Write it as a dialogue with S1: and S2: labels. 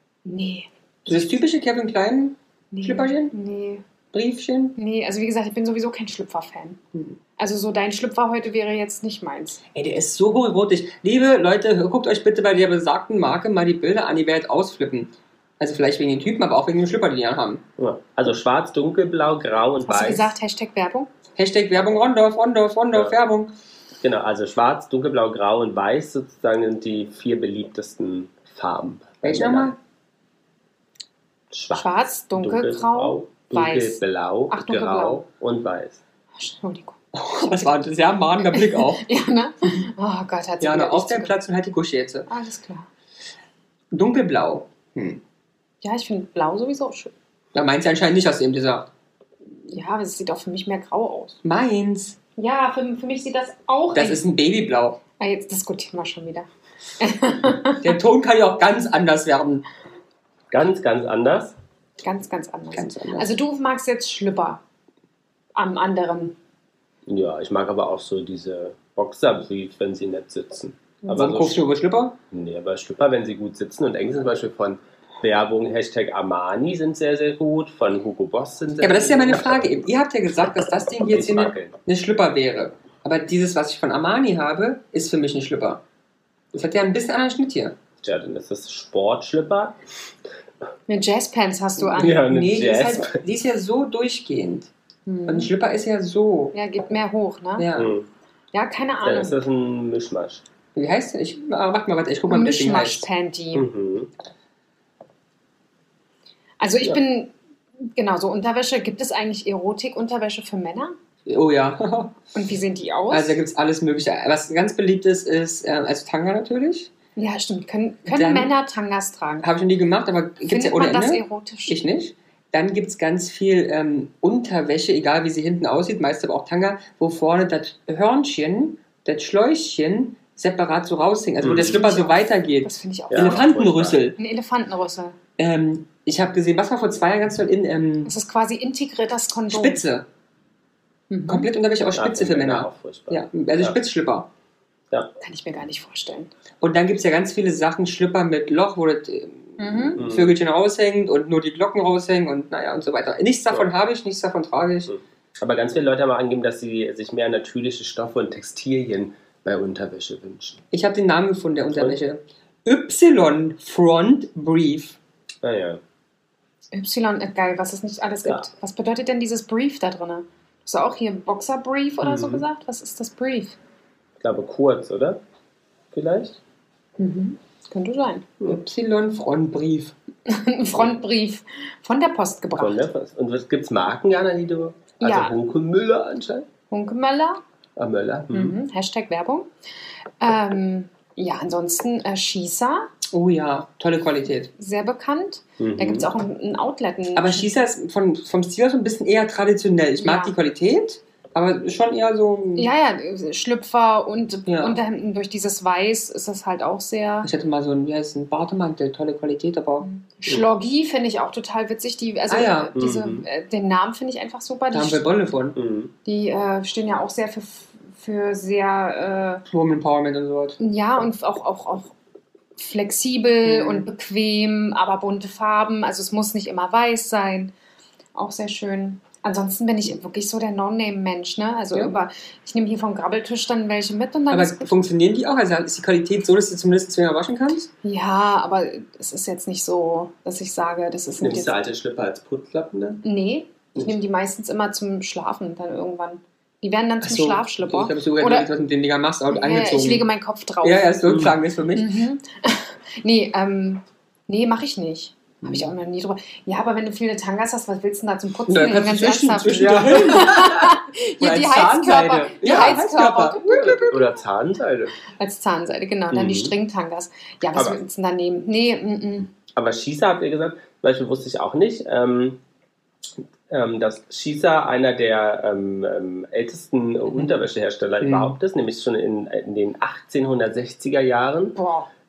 S1: Nee.
S2: Dieses typische Kevin Klein
S1: nee.
S2: Schlüpperchen?
S1: Nee.
S2: Briefchen.
S1: Nee, also wie gesagt, ich bin sowieso kein Schlüpfer-Fan.
S2: Mhm.
S1: Also so dein Schlüpfer heute wäre jetzt nicht meins.
S2: Ey, der ist so hochrotig. Liebe Leute, guckt euch bitte bei der besagten Marke mal die Bilder an, die werdet ausflippen. Also vielleicht wegen den Typen, aber auch wegen den Schlüpper, die die haben.
S3: Ja. Also schwarz, dunkelblau, grau und
S1: Hast du
S3: weiß.
S1: gesagt, Hashtag Werbung?
S2: Hashtag Werbung Rondorf, Rondorf, Rondorf,
S3: Ja.
S2: Werbung.
S3: Genau, also schwarz, dunkelblau, grau und weiß sozusagen sind die vier beliebtesten Farben. bei
S2: Welche
S3: Männern.
S2: nochmal?
S3: Schwarz,
S1: Schwarz, dunkelgrau. weiß.
S3: dunkelblau,
S1: Ach, dunkelblau.
S3: grau und weiß.
S1: Entschuldigung.
S2: Das war ein sehr mahnender Blick auch.
S1: Ja, ne? Oh Gott, hat sie
S2: Ja,
S1: wieder
S2: na, auf den
S1: nicht zugehört.
S2: Platz und halt die Gusche jetzt.
S1: Alles klar.
S2: Dunkelblau. Hm.
S1: Ja, ich finde blau sowieso schön.
S2: Da meinst du anscheinend nicht, hast du eben gesagt.
S1: Ja, aber es sieht auch für mich mehr grau aus.
S2: Meins.
S1: Ja, für, für mich sieht das auch
S2: Das
S1: echt-
S2: ist ein Babyblau.
S1: ah, jetzt diskutieren wir schon wieder.
S2: Der Ton kann ja auch ganz anders werden.
S3: Ganz, ganz anders.
S1: Ganz, ganz anders.
S2: Ganz anders.
S1: Also du magst jetzt Schlüpper am anderen.
S3: Ja, ich mag aber auch so diese Boxerbrief, wenn sie nett sitzen. Aber
S1: Mhm.
S2: Warum
S3: so
S2: kaufst du über Schlüpper?
S3: Nee, aber Schlüpper, wenn sie gut sitzen und eng sind, zum Beispiel von Werbung, Hashtag Armani sind sehr, sehr gut, von Hugo Boss sind sehr
S2: Ja, aber das ist ja meine
S3: gut.
S2: Frage eben. Ihr habt ja gesagt, dass das Ding hier jetzt
S3: Die
S2: hier eine,
S3: Fackeln.
S2: eine Schlüpper wäre. Aber dieses, was ich von Armani habe, ist für mich ein Schlüpper. Das hat ja ein bisschen anderen Schnitt hier.
S3: Ja, dann ist das Sportschlüpper.
S1: Eine Jazzpants hast du an.
S3: Ja, eine
S2: nee, die ist,
S3: Jazz.
S2: halt, die ist ja so durchgehend. Und ein
S1: Hm.
S2: Schlüpper ist ja so.
S1: Ja, gibt mehr hoch, ne?
S2: Ja.
S3: Hm.
S1: Ja, keine
S3: Dann ist
S1: Ahnung.
S3: das ein Mischmasch.
S2: Wie heißt der? Ich, ah, warte mal, warte, ich guck mal, wie das Ding heißt.
S1: Mischmasch-Panty.
S3: Mhm.
S1: Also ich
S3: Ja.
S1: bin, genau, so Unterwäsche. Gibt es eigentlich Erotik-Unterwäsche für Männer?
S2: Oh ja.
S1: Und wie sehen die aus?
S2: Also da gibt es alles Mögliche. Was ganz beliebt ist, ist äh, also Tanga natürlich.
S1: ja, stimmt. Können, können
S2: Dann-
S1: Männer Tangas tragen?
S2: Habe ich noch nie gemacht, aber gibt es
S1: Findet
S2: ja ohne
S1: man das
S2: Ende.
S1: erotisch?
S2: ne? Ich nicht. Dann gibt es ganz viel ähm, Unterwäsche, egal wie sie hinten aussieht, meist aber auch Tanga, wo vorne das Hörnchen, das Schläuchchen separat so raushängt, also wo
S3: Mhm.
S2: der Schlipper so weitergeht.
S1: Das finde ich auch.
S3: Ja.
S1: Ja.
S2: Elefantenrüssel.
S1: Ein Elefantenrüssel.
S2: Ähm, ich habe gesehen, was war vor zwei Jahren ganz toll in ähm,
S1: Das ist quasi integriert das Kondom.
S2: Spitze.
S1: Mhm.
S2: Komplett Unterwäsche, auch
S3: Ja,
S2: Spitze
S3: für
S2: für Männer.
S3: Auch furchtbar.
S2: Ja, also
S3: Ja.
S2: Spitzschlipper.
S1: Kann ich mir gar nicht vorstellen.
S2: Und dann gibt es ja ganz viele Sachen, Schlipper mit Loch, wo das äh,
S1: Mhm.
S3: Mhm.
S2: Vögelchen raushängt und nur die Glocken raushängen und naja und so weiter. Nichts davon habe ich, nichts davon trage ich.
S3: Aber ganz viele Leute haben angegeben, dass sie sich mehr natürliche Stoffe und Textilien bei Unterwäsche wünschen.
S2: Ich habe den Namen gefunden der Unterwäsche. Y Front Brief.
S3: Naja,
S1: Y, äh, geil, was es nicht alles
S3: Ja.
S1: gibt. Was bedeutet denn dieses Brief da drin? Hast du auch hier Boxer-Brief oder so
S3: Mhm.
S1: gesagt? Was ist das Brief?
S3: ich glaube kurz, oder? Vielleicht?
S2: Mhm.
S1: Könnte sein.
S2: Y Front Brief.
S1: Ein Frontbrief von der Post
S3: Von
S1: gebracht.
S3: der Post. Und was gibt's Marken, Jana, die du? Also
S1: Ja.
S3: Hunke Müller anscheinend.
S1: Hunkemöller,
S3: Ah, Möller. Hm.
S1: mhm. Hashtag Werbung. Ähm, ja, ansonsten äh, Schießer,
S2: Oh ja, tolle Qualität.
S1: sehr bekannt.
S3: Mhm.
S1: Da gibt es auch ein, ein Outlet. Ein
S2: Aber Schießer ist von, vom Stil her so ein bisschen eher traditionell. Ich mag
S1: Ja.
S2: die Qualität, aber schon eher so.
S1: Ja, ja, äh, Schlüpfer und
S2: Ja.
S1: Unterhemden durch dieses Weiß ist das halt auch sehr.
S2: Ich hatte mal so einen, wie heißt ein Wartemantel, tolle Qualität, aber
S1: Schloggi finde ich auch total witzig. Die, also
S2: Ah, ja.
S1: diese,
S3: Mhm.
S1: äh, den Namen finde ich einfach super.
S2: da haben
S1: Die,
S2: wir Bolle von.
S3: Mhm.
S1: die äh, stehen ja auch sehr für, für sehr
S2: Woman Empowerment und so was.
S1: äh, ja und auch, auch, auch flexibel
S2: Mhm.
S1: und bequem, aber bunte Farben. Also es muss nicht immer weiß sein. Auch sehr schön. Ansonsten bin ich wirklich so der No-Name-Mensch, ne? Also
S2: Ja.
S1: über, ich nehme hier vom Grabbeltisch dann welche mit und dann
S2: Aber
S1: ist gut.
S2: funktionieren die auch? Also ist die Qualität so, dass du zumindest zweimal waschen kannst?
S1: Ja, aber es ist jetzt nicht so, dass ich sage, das ist nicht
S3: Nimmst
S1: jetzt.
S3: du alte Schlipper als Putzlappen dann?
S1: Nee, ich
S3: Nicht?
S1: nehme die meistens immer zum Schlafen dann irgendwann. Die werden dann zum
S2: Ach so. Ich
S1: Schlafschlipper.
S2: habe sogar
S1: Oder-
S2: gedacht, was du mit den Dinger machst, aber
S1: Ja,
S2: angezogen.
S1: ich lege meinen Mhm. Kopf drauf.
S2: Hm. ja, ja, ist so ein Klang, ist für mich.
S1: Mhm. nee, ähm, nee, mache ich nicht. Habe ich auch noch nie drüber. Ja, aber wenn du viele Tangas hast, was willst du denn da zum Putzen?
S2: Hm. Da
S1: nehmen?
S2: kannst du
S1: Ganz
S2: zwischen,
S1: ernsthaft.
S2: zwischen
S1: Hier, die
S2: Oder als
S1: Heizkörper.
S2: Zahnseide.
S1: Die
S2: Ja,
S1: Heizkörper.
S3: Oder Zahnseide.
S1: Als Zahnseide, genau. Dann die
S3: Mhm.
S1: Stringtangas. Ja, was
S3: Aber-
S1: willst du denn da nehmen? Nee, mm, mm.
S3: Aber Shisha habt ihr gesagt, zum Beispiel wusste ich auch nicht, ähm, ähm, dass Shisha einer der ähm, ähm, ältesten äh, Unterwäschehersteller
S2: Mhm.
S3: überhaupt ist, nämlich schon in, in den 1860er Jahren
S1: Boah.